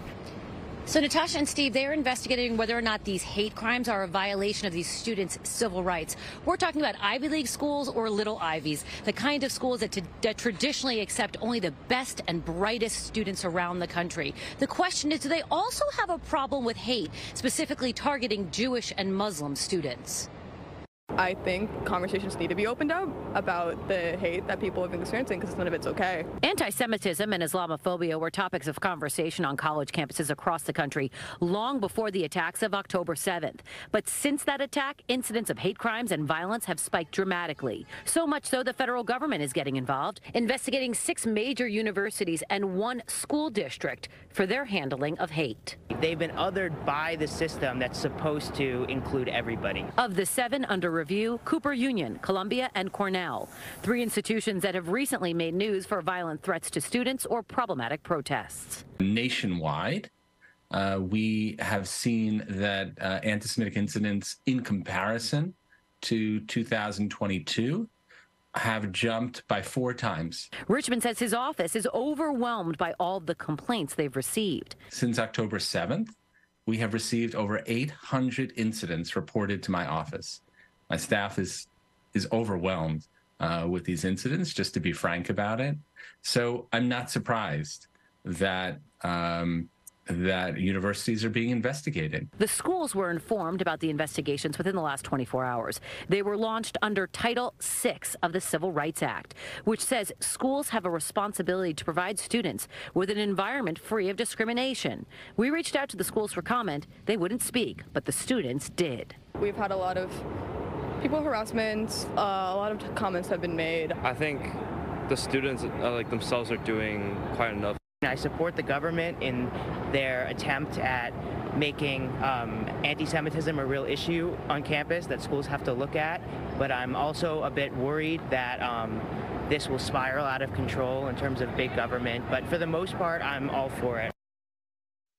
So Natasha and Steve, they're investigating whether or not these hate crimes are a violation of these students' civil rights. We're talking about Ivy League schools or little Ivies, the kind of schools that, that traditionally accept only the best and brightest students around the country. The question is, do they also have a problem with hate, specifically targeting Jewish and Muslim students? I think conversations need to be opened up about the hate that people have been experiencing because none of it's okay. Anti Semitism and Islamophobia were topics of conversation on college campuses across the country long before the attacks of October 7th. But since that attack, incidents of hate crimes and violence have spiked dramatically. So much so the federal government is getting involved, investigating six major universities and one school district for their handling of hate. They've been othered by the system that's supposed to include everybody. Of the seven under review, Cooper Union, Columbia, and Cornell. Three institutions that have recently made news for violent threats to students or problematic protests. Nationwide, uh, we have seen that uh, anti Semitic incidents, in comparison to 2022, have jumped by four times. Richman says his office is overwhelmed by all the complaints they've received. Since October 7th, we have received over 800 incidents reported to my office my staff is is overwhelmed uh, with these incidents. Just to be frank about it, so I'm not surprised that. Um, that universities are being investigated. The schools were informed about the investigations within the last 24 hours. They were launched under Title VI of the Civil Rights Act, which says schools have a responsibility to provide students with an environment free of discrimination. We reached out to the schools for comment. They wouldn't speak, but the students did. We've had a lot of people harassment. Uh, a lot of comments have been made. I think the students, uh, like themselves, are doing quite enough. I support the government in their attempt at making um, anti-Semitism a real issue on campus that schools have to look at. But I'm also a bit worried that um, this will spiral out of control in terms of big government. But for the most part, I'm all for it.